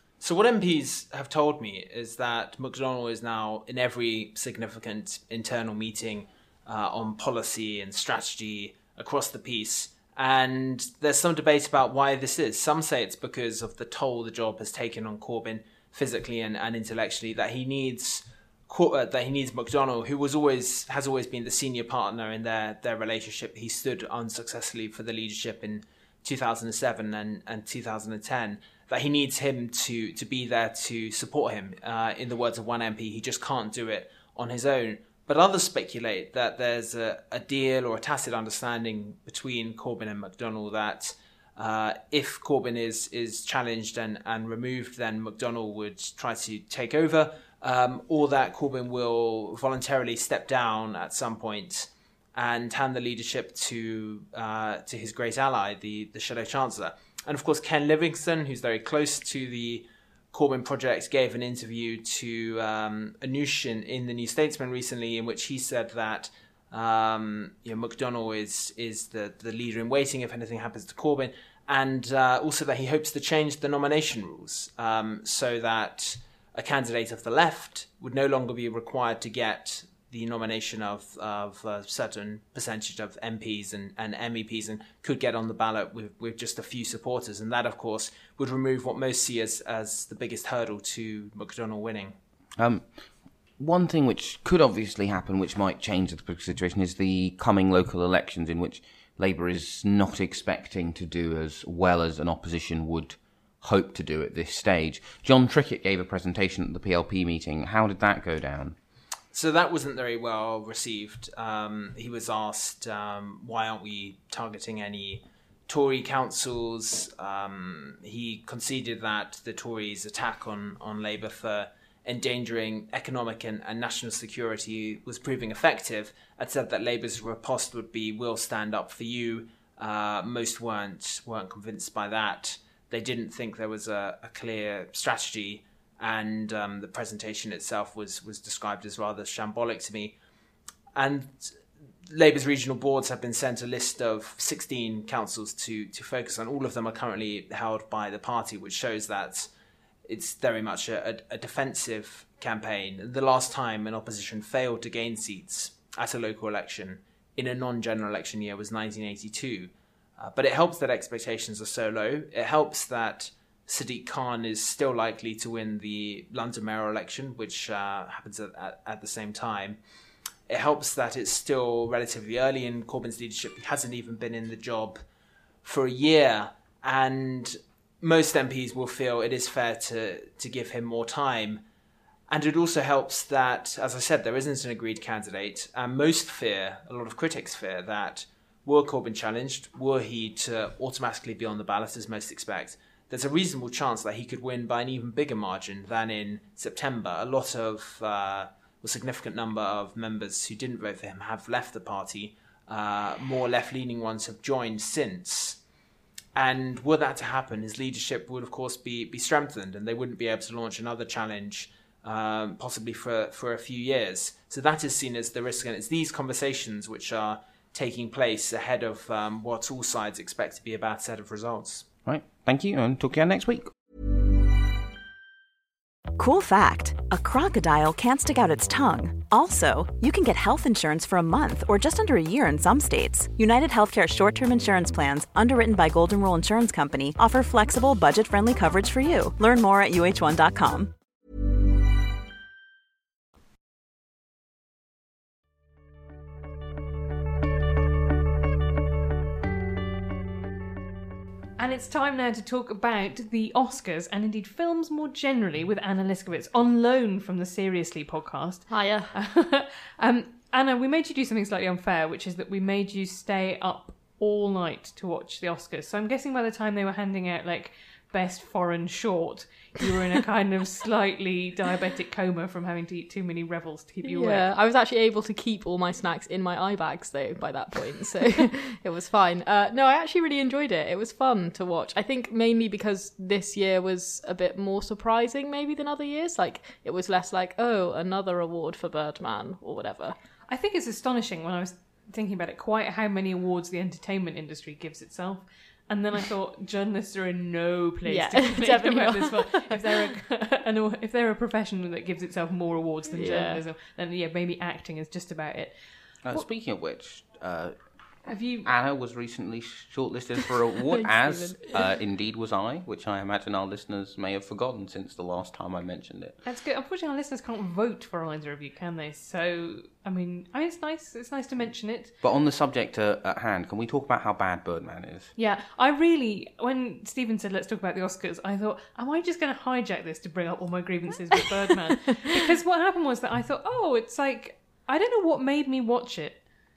So what MPs have told me is that McDonnell is now in every significant internal meeting uh, on policy and strategy across the piece. And there's some debate about why this is. Some say it's because of the toll the job has taken on Corbyn physically and, and intellectually that he needs that he needs McDonnell, who was always has always been the senior partner in their their relationship. He stood unsuccessfully for the leadership in 2007 and, and 2010 that he needs him to to be there to support him. Uh, in the words of one MP, he just can't do it on his own. But others speculate that there's a, a deal or a tacit understanding between Corbyn and McDonnell that uh, if Corbyn is is challenged and, and removed, then McDonnell would try to take over, um, or that Corbyn will voluntarily step down at some point and hand the leadership to uh, to his great ally, the the Shadow Chancellor. And of course, Ken Livingstone, who's very close to the Corbyn project, gave an interview to um, Anoosh in, in, the New Statesman recently, in which he said that um, you know, McDonnell is is the, the leader in waiting if anything happens to Corbyn, and uh, also that he hopes to change the nomination rules um, so that a candidate of the left would no longer be required to get the nomination of, of a certain percentage of MPs and, and MEPs and could get on the ballot with, with just a few supporters. And that, of course, would remove what most see as, as the biggest hurdle to McDonnell winning. Um, one thing which could obviously happen, which might change the situation, is the coming local elections in which Labour is not expecting to do as well as an opposition would hope to do at this stage. Jon Trickett gave a presentation at the PLP meeting. How did that go down? So that wasn't very well received. Um, he was asked, um, why aren't we targeting any Tory councils? Um, he conceded that the Tories' attack on, on Labour for endangering economic and, and, national security was proving effective and said that Labour's riposte would be "We'll stand up for you." Uh, most weren't weren't convinced by that. They didn't think there was a, a clear strategy and um, the presentation itself was was described as rather shambolic to me. And Labour's regional boards have been sent a list of 16 councils to to focus on. All of them are currently held by the party, which shows that it's very much a, a, a defensive campaign. The last time an opposition failed to gain seats at a local election in a non-general election year was 1982. Uh, but it helps that expectations are so low. It helps that Sadiq Khan is still likely to win the London mayoral election, which uh, happens at, at, at, the same time. It helps that it's still relatively early in Corbyn's leadership. He hasn't even been in the job for a year, and most MPs will feel it is fair to, to give him more time. And it also helps that, as I said, there isn't an agreed candidate. And most fear, a lot of critics fear, that were Corbyn challenged, were he to automatically be on the ballot, as most expect, there's a reasonable chance that he could win by an even bigger margin than in September. A lot of, uh, a significant number of members who didn't vote for him have left the party. Uh, more left leaning ones have joined since. And were that to happen, his leadership would, of course, be, be strengthened and they wouldn't be able to launch another challenge, um, possibly for, for a few years. So that is seen as the risk. And it's these conversations which are taking place ahead of um, what all sides expect to be a bad set of results. Right. Thank you, and talk to you next week. Cool fact a crocodile can't stick out its tongue. Also, you can get health insurance for a month or just under a year in some states. United Healthcare short term insurance plans, underwritten by Golden Rule Insurance Company, offer flexible, budget friendly coverage for you. Learn more at uh1.com. And it's time now to talk about the Oscars and indeed films more generally with Anna Leszkiewicz on loan from the Seriously podcast. Hiya. um, Anna, we made you do something slightly unfair, which is that we made you stay up all night to watch the Oscars. So I'm guessing by the time they were handing out like best foreign short, you were in a kind of slightly diabetic coma from having to eat too many revels to keep you awake. Yeah, I was actually able to keep all my snacks in my eye bags though by that point, so it was fine. Uh, no, I actually really enjoyed it. It was fun to watch. I think mainly because this year was a bit more surprising maybe than other years. Like it was less like oh another award for Birdman or whatever. I think it's astonishing when I was thinking about it quite how many awards the entertainment industry gives itself. And then I thought journalists are in no place Yeah, to complain definitely about this one. If they're a, an, if they're a profession that gives itself more awards than Yeah. journalism, then yeah, maybe acting is just about it. Uh, speaking of which, uh, Have you? Anna was recently shortlisted for a award, as uh, indeed was I, which I imagine our listeners may have forgotten since the last time I mentioned it. That's good. Unfortunately, our listeners can't vote for either of you, can they? So, I mean, I mean, it's nice. It's nice to mention it. But on the subject uh, at hand, can we talk about how bad Birdman is? Yeah, I really, when Stephen said let's talk about the Oscars, I thought, am I just going to hijack this to bring up all my grievances with Birdman? because what happened was that I thought, oh, it's like I don't know what made me watch it.